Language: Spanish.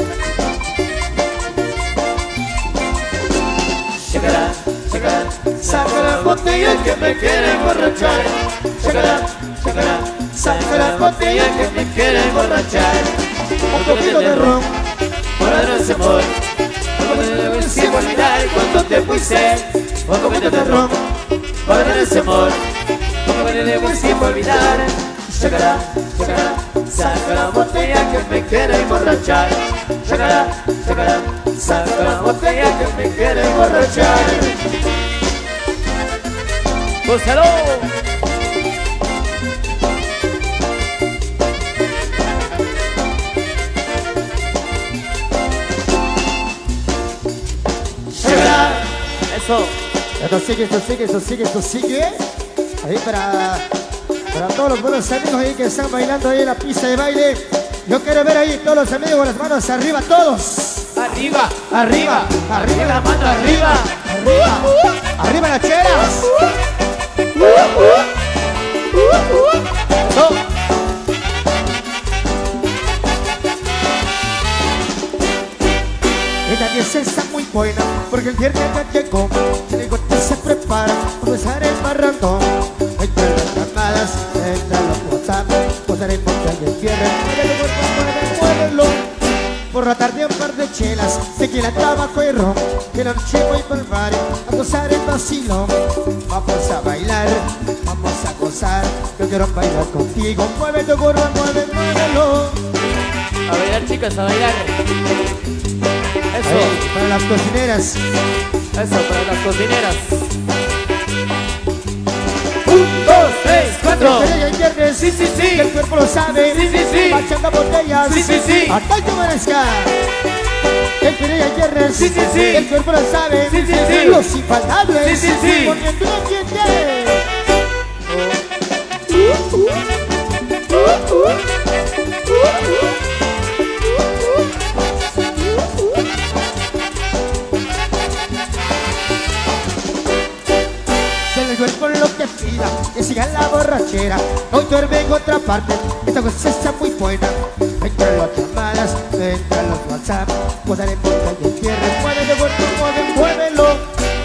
saca la botella que me quiere emborrachar. Chácala, chácala, saca la botella que me quiere emborrachar. Un poquito de ron, ese amor. Un poquito de whisky para olvidar cuando te fuiste. Un poquito de ron, para ese amor. No tenemos tiempo olvidar. Chacará, chacará, saca la botella que me quiere emborrachar. Chacará, chacará, saca la botella que me quiere emborrachar. ¡Búscalo! Eso. Esto sigue, esto sigue, esto sigue, esto sigue. Ahí para, para todos los buenos amigos ahí que están bailando ahí en la pista de baile. Yo quiero ver ahí todos los amigos con las manos arriba, todos. Arriba, Arriba, arriba la mano, arriba. arriba. Arriba las chelas. Porque el viernes ya llegó. El bigote se prepara para besar el marrandón. Entre las llamadas, entre los WhatsApp, posaremos el cierre. Muévelo, muévelo, muévelo. Por la tarde un par de chelas, tequila, tabaco y ron. Que la noche voy por el bar a gozar el vacilón. Vamos a bailar, vamos a gozar. Yo quiero bailar contigo. Muévelo, gorra, muévelo, muévelo. A bailar, chicas, a bailar. Eso, Ahí, para las cocineras. eso, para las cocineras. Un, dos, tres, cuatro. Viernes, Sí, sí, sí. el cuerpo lo sabe. Sí, sí, sí. Machando botellas, Sí, sí, sí. hasta que amanezca. El el viernes, Sí, sí, sí. el cuerpo lo sabe. Sí, sí, sí. Los infaltables, Sí, sí, sí. poniendo un ambiente. Que borrachera. Hoy duerme en otra parte, esta cosa está muy buena. Entre las llamadas, entre los WhatsApp, posaremos calle tierra. Muévelo, muévelo, muévelo.